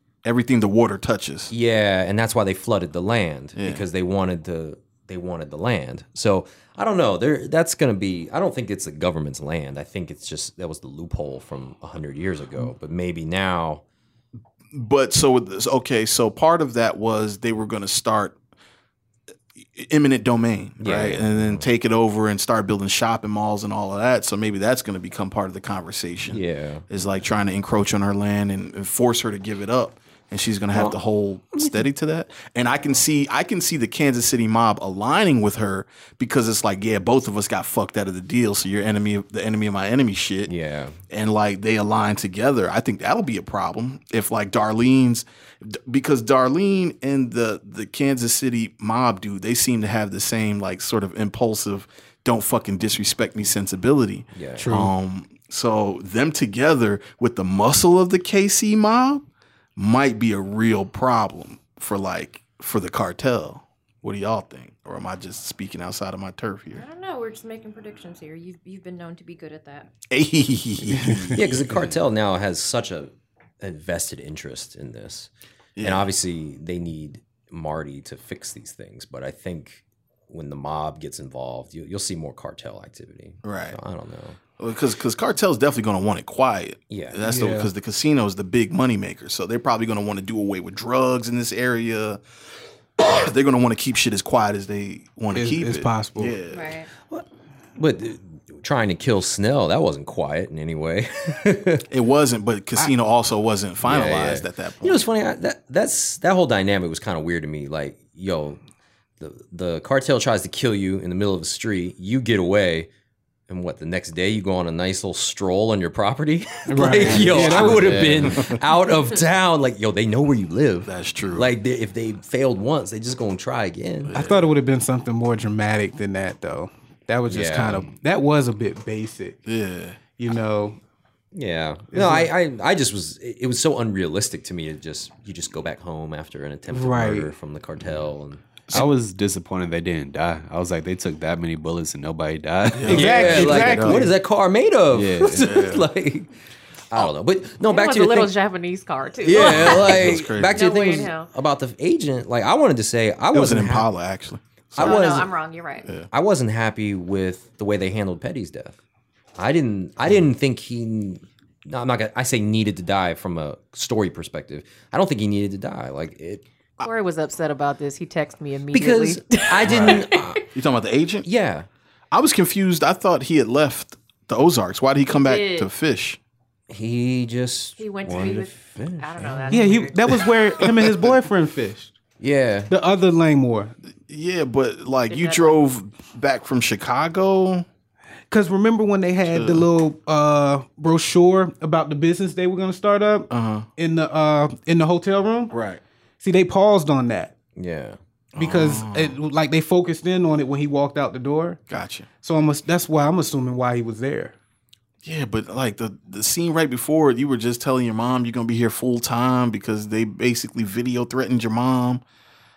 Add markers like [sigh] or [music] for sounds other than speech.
everything the water touches. yeah, and that's why they flooded the land because they wanted to they wanted the land. So I don't know. There, that's gonna be. I don't think it's the government's land. I think it's just that was the loophole from hundred years ago. But maybe now, But so with this- okay, so part of that was they were going to start eminent domain, Yeah, right, yeah. and then take it over and start building shopping malls and all of that. So maybe that's going to become part of the conversation. yeah. is like trying to encroach on her land and, and force her to give it up and she's going to have to hold steady to that and i can see i can see the kansas city mob aligning with her because it's like yeah both of us got fucked out of the deal so you're enemy of the enemy of my enemy shit Yeah, and like they align together i think that'll be a problem if like darlene's d- because darlene and the the kansas city mob dude they seem to have the same like sort of impulsive don't fucking disrespect me sensibility yeah. um, so them together with the muscle of the KC mob might be a real problem for like for the cartel. What do y'all think? Or am I just speaking outside of my turf I here? [laughs] don't know. We're just making predictions here. You've you've been known to be good at that. yeah, Yeah, because the cartel now has such a a vested interest in this, and obviously they need Marty to fix these things. But I think when the mob gets involved, you, you'll see more cartel activity. Right. So I don't know. because because cartel's definitely going to want it quiet. Yeah. that's the Yeah. because the casino is the big moneymaker, so they're probably going to want to do away with drugs in this area. [coughs] they're going to want to keep shit as quiet as they want to As- keep as it. possible. Yeah, Right. But uh, trying to kill Snell, that wasn't quiet in any way. [laughs] it wasn't, but casino also wasn't finalized yeah. at that point. You know, it's funny. I, that that's that whole dynamic was kind of weird to me. Like, yo, the the cartel tries to kill you in the middle of the street. You get away, And what the next day you go on a nice little stroll on your property? [laughs] like, Right. yo, Yeah, that I was- would have been out of [laughs] town. Like, yo, they know where you live. That's true. Like, they, if they failed once, they just gonna try again. I thought it would have been something more dramatic than that, though. That was just Yeah. kind of that was a bit basic, yeah. you know. Yeah. No, I, I, I just was. It it was so unrealistic to me. It just you just go back home after an attempted Right. murder from the cartel, and I was disappointed they didn't die. I was like, they took that many bullets and nobody died. Exactly, like, exactly. what is that car made of? [laughs] Yeah. like, I don't know. But no, back was to your a little thing. Japanese car too. Yeah, like crazy. back to No your way in thing was hell. about the agent. Like, I wanted to say I That was an wasn't ha- Impala, actually. I oh, was. no, I'm wrong. You're right. I wasn't happy with the way they handled Petty's death. I didn't. I didn't think he. No, I'm not gonna. I say needed to die from a story perspective. I don't think he needed to die. Like it Corey was upset about this. He texted me immediately. because [laughs] [laughs] I didn't. uh, You talking about the agent? yeah, I was confused. I thought he had left the Ozarks. Why did he come back Yeah. to fish? he just he went to wanted be with. finish. I don't know. That's Yeah, he weird. that was where him and his boyfriend fished. Yeah, The other Langmore. Yeah, but like you drove back from Chicago. Because remember when they had the little uh, brochure about the business they were going to start up Uh-huh. in the uh, in the hotel room? Right. See, they paused on that yeah. because Ah. it, like they focused in on it when he walked out the door. Gotcha. So I'm ass- that's why I'm assuming why he was there. Yeah, but like the, the scene right before it, you were just telling your mom you're gonna be here full time because they basically video threatened your mom.